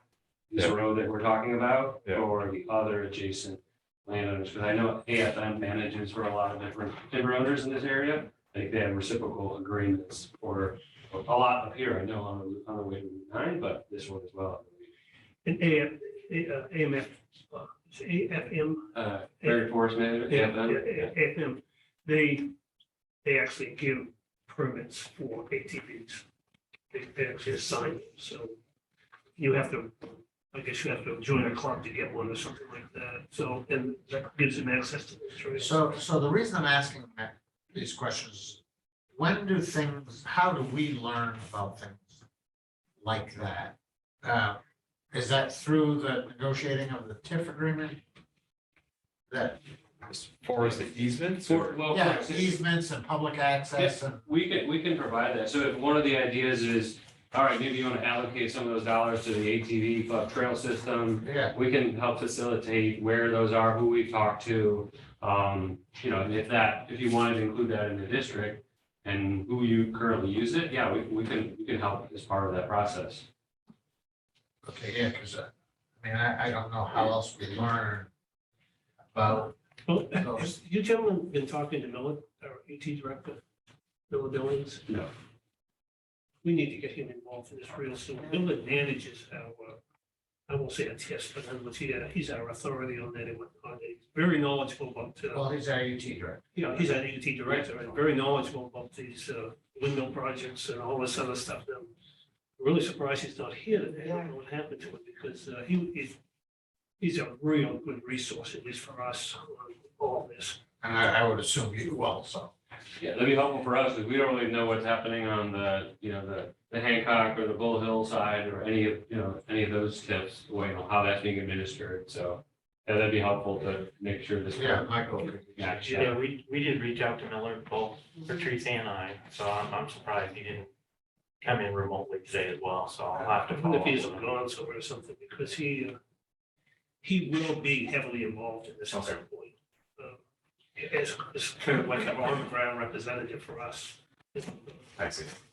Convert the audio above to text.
This Yeah. road that we're talking about, Yeah. or the other adjacent landowners, because I know AFM manages for a lot of different timber owners in this area. I think they have reciprocal agreements for for a lot up here, I know on the, on the way to Route nine, but this one as well. And AF, A- uh, AMF, uh, it's AFM, Uh, Prairie Forest Manager, yeah, AFM, yeah. yeah, AFM, they, they actually give permits for ATVs. They, they actually assign, them, so you have to, I guess you have to join a club to get one or something like that, so, and that gives them access to the trail. So, so the reason I'm asking that- these questions, when do things, how do we learn about things like that? Uh, Is that through the negotiating of the TIF agreement? That, As far as the easements For- or? well, yeah, for- easements and public access and, We can, we can provide that. So if one of the ideas is, all right, maybe you want to allocate some of those dollars to the ATV club trail system. yeah, We can help facilitate where those are, who we've talked to. Um, you know, and if that, if you wanted to include that in the district and who you currently use it, yeah, we, we can, we can help as part of that process. okay, yeah, because I I mean, I, I don't know how else we learn about, Well, have you gentlemen been talking to Miller, our AT director, Miller Billings? No. We need to get him involved in this real soon. Miller manages our, uh, I won't say a test, but I'm, he, uh, he's our authority on that and whatnot. He's very knowledgeable about, uh, well, he's our UT director. you know, he's our AT director and very knowledgeable about these uh, windmill projects and all this other stuff. And I'm Really surprised he's not here today. I don't know what happened to him because uh, he, he's, he's a real good resource, at least for us, on all this. And I, I would assume you also. Yeah, that'd be helpful for us, because we don't really know what's happening on the, you know, the, the Hancock or the Bull Hill side or any of, you know, any of those tips, you know, how that's being administered, so. Yeah, that'd be helpful to make sure this. Yeah, Michael. could- Match, yeah. Yeah, we, we did reach out to Miller, both Patrice and I, so I'm, I'm surprised he didn't come in remotely today as well, so I'll have I to wonder follow if up. he's with him. gone somewhere or something, because he, uh, he will be heavily involved in this at some point. Uh, As, as kind of like an on-ground representative for us. I see.